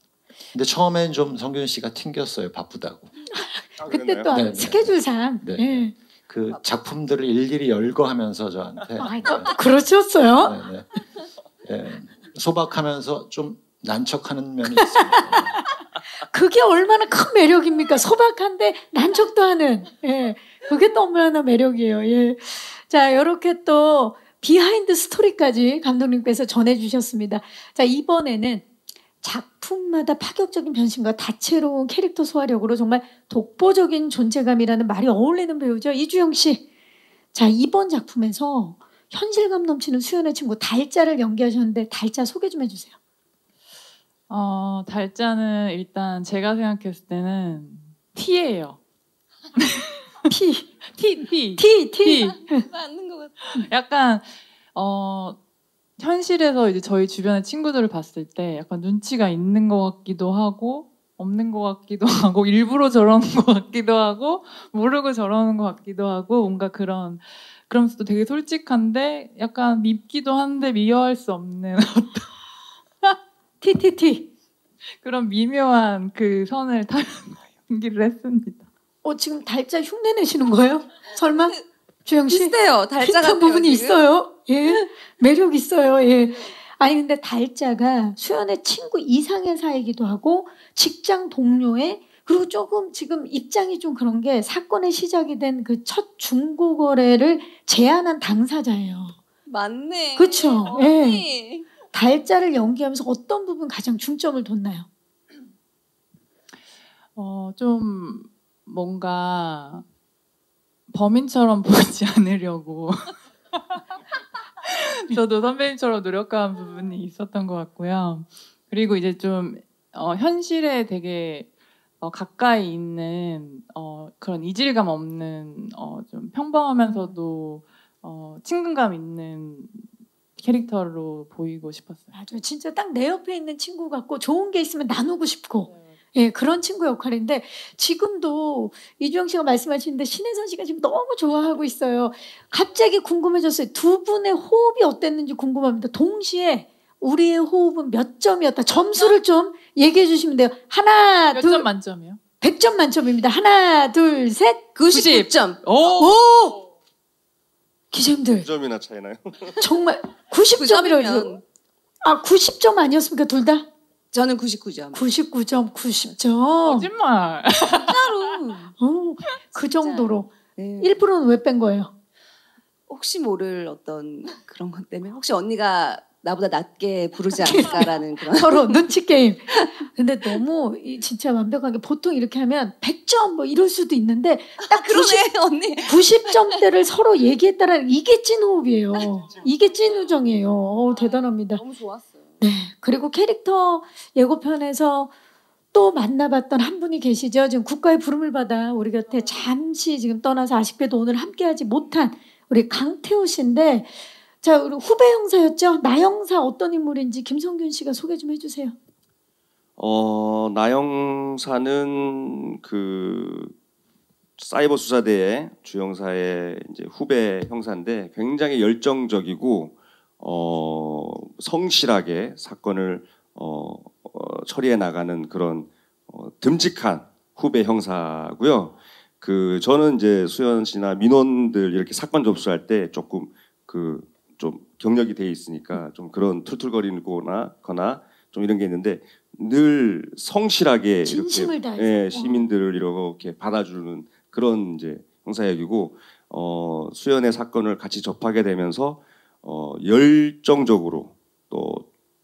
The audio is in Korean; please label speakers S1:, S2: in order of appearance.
S1: 근데 처음엔 좀 성균 씨가 튕겼어요 바쁘다고
S2: 그때 또
S1: 네, 네.
S2: 스케줄상.
S1: 네.
S2: 예.
S1: 그 작품들을 일일이 열거하면서 저한테
S2: 아, 그러셨어요?
S1: 네, 네. 예, 소박하면서 좀 난척하는 면이 있습니다.
S2: 그게 얼마나 큰 매력입니까? 소박한데 난척도 하는. 예. 그게 또 얼마나 매력이에요. 예. 자, 이렇게 또 비하인드 스토리까지 감독님께서 전해주셨습니다. 자, 이번에는 작품마다 파격적인 변신과 다채로운 캐릭터 소화력으로 정말 독보적인 존재감이라는 말이 어울리는 배우죠. 이주영 씨. 자, 이번 작품에서 현실감 넘치는 수연의 친구 달자를 연기하셨는데 달자 소개 좀 해주세요.
S3: 어, 달자는 일단 제가 생각했을 때는 T예요.
S2: T,
S3: T, T.
S2: T, T.
S4: 맞는 것 같아.
S3: 약간 어 현실에서 이제 저희 주변의 친구들을 봤을 때 약간 눈치가 있는 것 같기도 하고 없는 것 같기도 하고 일부러 저러는 것 같기도 하고 모르고 저러는 것 같기도 하고 뭔가 그런 그러면서도 되게 솔직한데 약간 밉기도 한데 미워할 수 없는
S2: T, T, T.
S3: 그런 미묘한 그 선을 타는 연기를 했습니다.
S2: 어, 지금 달자 흉내 내시는 거예요? 설마? 주영 씨?
S4: 비슷해요. 달자 같은
S2: 부분이 있어요. 예. 매력 있어요. 예. 아니 근데 달자가 수연의 친구 이상의 사이기도 하고 직장 동료의 그리고 조금 지금 입장이 좀 그런 게 사건의 시작이 된 그 첫 중고 거래를 제안한 당사자예요.
S4: 맞네.
S2: 그쵸?
S4: 언니.
S2: 달자를 연기하면서 어떤 부분 가장 중점을 뒀나요?
S3: 어, 좀 뭔가 범인처럼 보이지 않으려고 저도 선배님처럼 노력한 부분이 있었던 것 같고요. 그리고 이제 좀 어, 현실에 되게 어, 가까이 있는 어, 그런 이질감 없는 어, 좀 평범하면서도 어, 친근감 있는 캐릭터로 보이고 싶었어요.
S2: 맞아요. 진짜 딱 내 옆에 있는 친구 같고 좋은 게 있으면 나누고 싶고 예, 그런 친구 역할인데 지금도 이주영 씨가 말씀하시는데 신혜선 씨가 지금 너무 좋아하고 있어요. 갑자기 궁금해졌어요. 두 분의 호흡이 어땠는지 궁금합니다. 동시에 우리의 호흡은 몇 점이었다. 점수를 좀 얘기해 주시면 돼요. 하나,
S3: 몇
S2: 둘,
S3: 점 만점이요?
S2: 100점 만점입니다. 하나, 둘, 셋.
S4: 99점.
S3: 오!
S2: 오! 기자님들
S5: 9점이나 차이나요?
S2: 정말 90점이라고 해요. 아, 90점 아니었습니까? 둘 다?
S4: 저는 99점.
S2: 99점, 90점.
S3: 거짓말.
S4: 진짜로.
S2: 어, 그 정도로.
S4: 네.
S2: 1%는 왜 뺀 거예요?
S4: 혹시 모를 어떤 그런 것 때문에 혹시 언니가 나보다 낮게 부르지 않을까라는 그런
S2: 서로 눈치 게임. 근데 너무 이 진짜 완벽하게 보통 이렇게 하면 100점 뭐 이럴 수도 있는데 딱 90,
S4: 그러네 언니
S2: 90점대를 서로 얘기했다라는 이게 찐 호흡이에요. 이게 찐 우정이에요. 어, 대단합니다.
S4: 너무 좋았어요.
S2: 네. 그리고 캐릭터 예고편에서 또 만나봤던 한 분이 계시죠. 지금 국가의 부름을 받아 우리 곁에 잠시 지금 떠나서 아쉽게도 오늘 함께하지 못한 우리 강태호 씨인데 자, 우리 후배 형사였죠. 나 형사 어떤 인물인지 김성균 씨가 소개 좀 해주세요.
S5: 어, 나영사는 그 사이버 수사대의 주영사의 이제 후배 형사인데 굉장히 열정적이고 어, 성실하게 사건을 어, 어, 처리해 나가는 그런 어, 듬직한 후배 형사고요. 그 저는 이제 수연 씨나 민원들 이렇게 사건 접수할 때 조금 그 좀 경력이 돼 있으니까 좀 그런 툴툴거리거나 거나 좀 이런 게 있는데 늘 성실하게 이렇게. 예, 시민들을 이렇게 받아주는 그런 이제 형사역이고 어, 수연의 사건을 같이 접하게 되면서 어, 열정적으로 또